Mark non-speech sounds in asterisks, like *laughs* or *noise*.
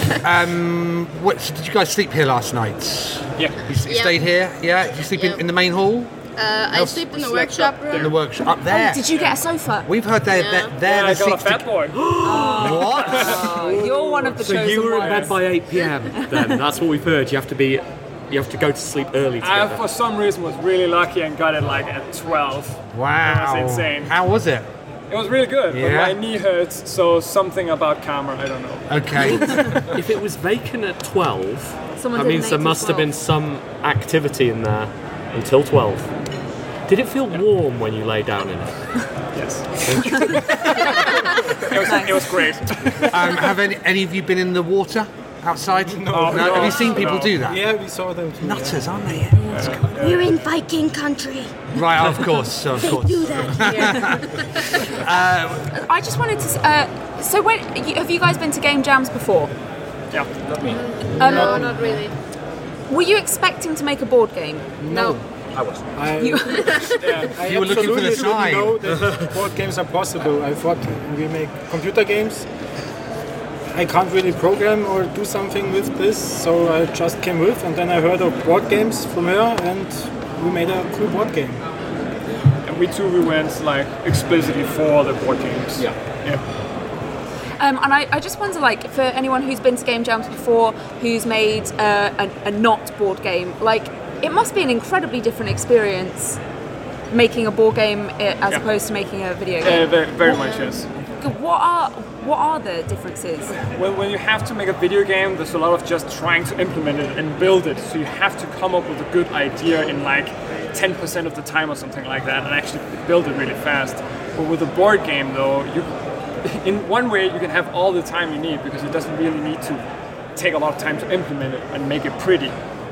Um, what, so did you guys sleep here last night? Yeah. You, s- you Yeah. stayed here? Yeah? Did you sleep in, in the main hall? Uh, I Else- sleep in the workshop In room. the workshop? Up there? Oh, did you get a sofa? We've heard they're, they're, they're the six to- boy. *gasps* What? *gasps* you're one of the so chosen you were in ones. bed by 8 p.m. Then that's what we've heard. You have to be, you have to go to sleep early. I, Together. for some reason, was really lucky and got it like at 12. Wow. That was insane. How was it? It was really good, Yeah. but my knee hurts, so something about karma, I don't know. Okay. *laughs* if it was vacant at 12, Someone that did means there make it must have 12. been some activity in there until 12. Did it feel warm when you lay down in it? Yes. It was, it was great. *laughs* um, have any, any of you been in the water outside? No, no, Have you seen people no. do that? Yeah, we saw them. Too, Nutters, aren't they? We're in Viking country. Right, of course, of They *laughs* course. do that here. Uh, uh, I just wanted to. s- Uh, so when you, have you guys been to game jams before? Um, Yeah. Not me. Uh, no, not really. Were you expecting to make a board game? No. I was. I, You- I You were looking for the absolutely sign. didn't know that board games are possible. I thought we make computer games. I can't really program or do something with this, so I just came with, and then I heard of board games from her, and we made a cool board game. And we too, we went like explicitly for the board games. Yeah. Yeah. Um, and I, I just wonder, like, for anyone who's been to game jams before, who's made uh, a, a not board game, like, it must be an incredibly different experience making a board game uh, as Yeah. opposed to making a video Uh, game. very, very much yes. What are what are the differences? When, when you have to make a video game, there's a lot of just trying to implement it and build it. So you have to come up with a good idea in like 10% of the time or something like that and actually build it really fast. But with a board game, though, you *laughs* in one way you can have all the time you need because it doesn't really need to take a lot of time to implement it and make it pretty.